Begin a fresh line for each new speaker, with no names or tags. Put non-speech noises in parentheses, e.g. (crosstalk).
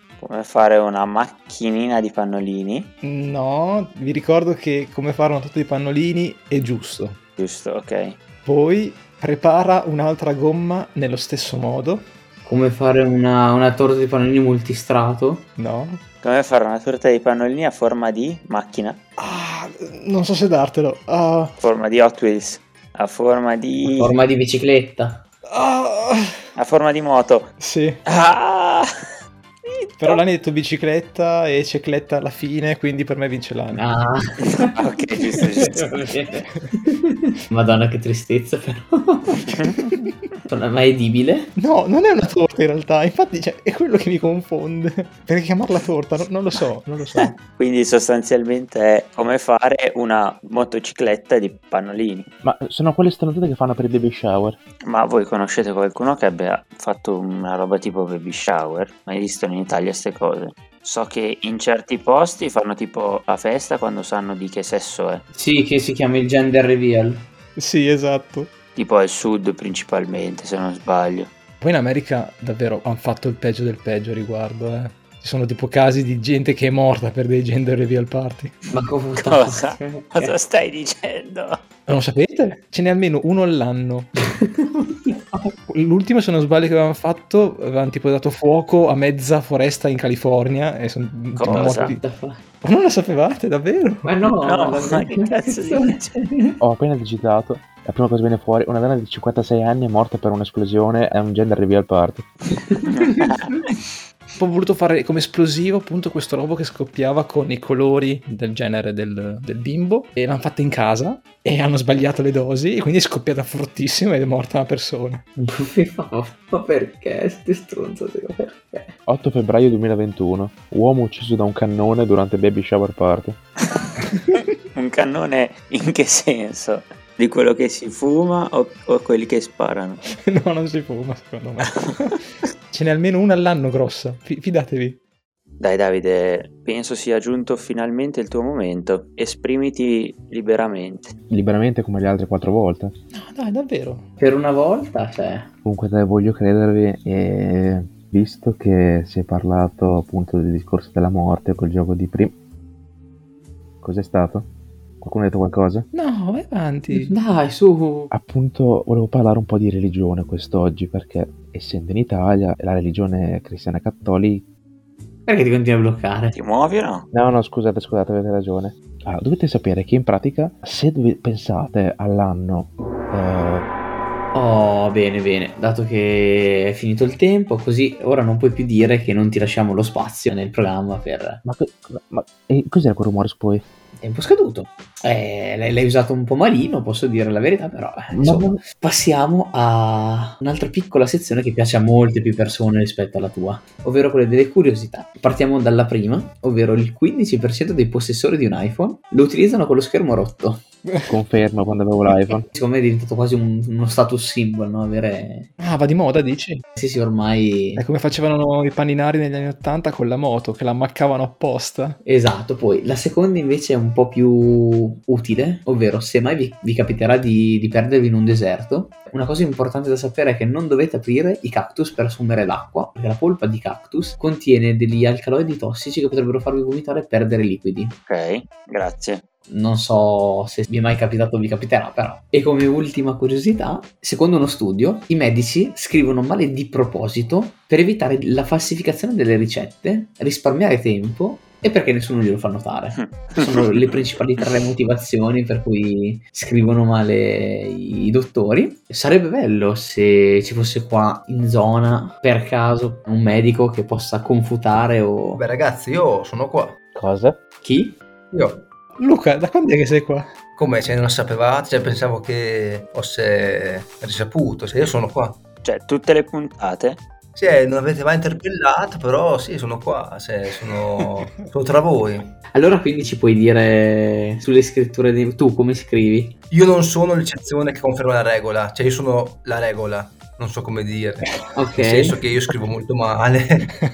Come fare una macchinina di pannolini.
No, vi ricordo che come fare una torta di pannolini è giusto.
Giusto, ok.
Poi prepara un'altra gomma nello stesso modo.
Come fare una, una torta di pannolini multistrato?
No.
Come fare una torta di pannolini a forma di macchina.
Ah, non so se dartelo. Ah,
A forma di Hot Wheels. A forma di...
Forma di bicicletta.
ah,
A forma di moto.
sì.
Ah!
Però l'hanno detto bicicletta e cicletta alla fine, quindi per me vince l'anno.
(laughs)
Ah.
ok, giusto, giusto.
(laughs) Madonna, che tristezza, però. Non è mai edibile.
No, non è una torta in realtà, infatti cioè, è quello che mi confonde. Perché chiamarla torta? No- non lo so, non lo so.
Eh, Quindi sostanzialmente è come fare una motocicletta di pannolini.
Ma sono quelle stronzate che fanno per i baby shower.
Ma voi conoscete qualcuno che abbia fatto una roba tipo baby shower? Mai visto in Italia queste cose? So che in certi posti fanno tipo la festa quando sanno di che sesso è,
Sì, che si chiama il gender reveal.
(laughs) Sì, esatto.
tipo al sud principalmente, se non sbaglio.
Poi in America davvero hanno fatto il peggio del peggio a riguardo, eh. Ci sono tipo casi di gente che è morta per dei gender reveal party.
Ma come
Cosa? Cosa stai dicendo? (laughs)
Non lo sapete? Ce n'è almeno uno all'anno. L'ultimo, se non sbaglio, che avevano fatto, avevano tipo dato fuoco a mezza foresta in California e sono tipo
Cosa?
morti. Ma non lo sapevate davvero?
Ma no,
No,
ma-
ma che cazzo dici?
Ho appena digitato. La prima cosa che viene fuori, una donna di 56 anni è morta per un'esplosione a un gender reveal party.
Poi Ho voluto fare come esplosivo appunto questo robo che scoppiava con i colori del genere del, del bimbo e l'hanno fatta in casa e hanno sbagliato le dosi e quindi è scoppiata fortissimo ed è morta una persona. (laughs)
(laughs) ma perché? Siete stronzate, ma perché?
8 febbraio 2021. Uomo ucciso da un cannone durante baby shower party.
Un cannone in che senso? Di quello che si fuma o, o quelli che sparano?
no, non si fuma secondo me. (laughs) Ce n'è almeno una all'anno grossa, fi- fidatevi.
Dai Davide, penso sia giunto finalmente il tuo momento. Esprimiti liberamente.
Liberamente come le altre 4 volte.
No, dai, davvero.
Per una volta, cioè...
Comunque dai, voglio credervi e visto che si è parlato appunto del discorso della morte col gioco di prima. Cos'è stato? Qualcuno ha detto qualcosa?
No, vai avanti.
Dai, su.
Appunto, volevo parlare un po' di religione quest'oggi, perché essendo in Italia la religione cristiana cattolica.
Perché ti continui a bloccare?
Ti muovi o no?
No, no, scusate, scusate, avete ragione. Ah, dovete sapere che in pratica, se dove- pensate all'anno. eh,
Oh, bene, bene. Dato che è finito il tempo, così ora non puoi più dire che non ti lasciamo lo spazio nel programma per
ma, co- ma- e cos'era quel rumore poi?
tempo scaduto. Eh, l'hai, l'hai usato un po' malino, posso dire la verità, però. eh, Insomma,
Ma-
passiamo a un'altra piccola sezione che piace a molte più persone rispetto alla tua, ovvero quella delle curiosità. Partiamo dalla prima, ovvero il 15% dei possessori di un iPhone lo utilizzano con lo schermo rotto.
Confermo quando avevo l'iPhone.
Secondo me è diventato quasi un- uno status symbol, no? Avere...
Ah, va di moda, dici?
Sì, sì, ormai...
È come facevano i paninari negli anni 80 con la moto, che la ammaccavano apposta.
Esatto, poi la seconda invece è un po' più utile, ovvero se mai vi, vi capiterà di, di perdervi in un deserto, una cosa importante da sapere è che non dovete aprire i cactus per assumere l'acqua, perché la polpa di cactus contiene degli alcaloidi tossici che potrebbero farvi vomitare e perdere liquidi.
Ok, grazie.
Non so se vi è mai capitato o vi capiterà, però. E come ultima curiosità, secondo uno studio, i medici scrivono male di proposito per evitare la falsificazione delle ricette, risparmiare tempo e perché nessuno glielo fa notare.
(laughs)
Sono le principali tre motivazioni per cui scrivono male i dottori. Sarebbe bello se ci fosse qua in zona, per caso, un medico che possa confutare o...
Beh ragazzi, io sono qua.
Cosa?
Chi?
Io,
Luca, da quando è che sei qua?
come se non sapevate, cioè, pensavo che fosse risaputo, se io sono qua.
Cioè, tutte le puntate
Sì, eh, non avete mai interpellato, però sì, sono qua, cioè,
(laughs)
sono, sono tra voi.
Allora quindi ci puoi dire sulle scritture di... tu come scrivi?
Io non sono l'eccezione che conferma la regola, cioè io sono la regola, non so come dire. Nel senso
Ok.
che io scrivo molto male,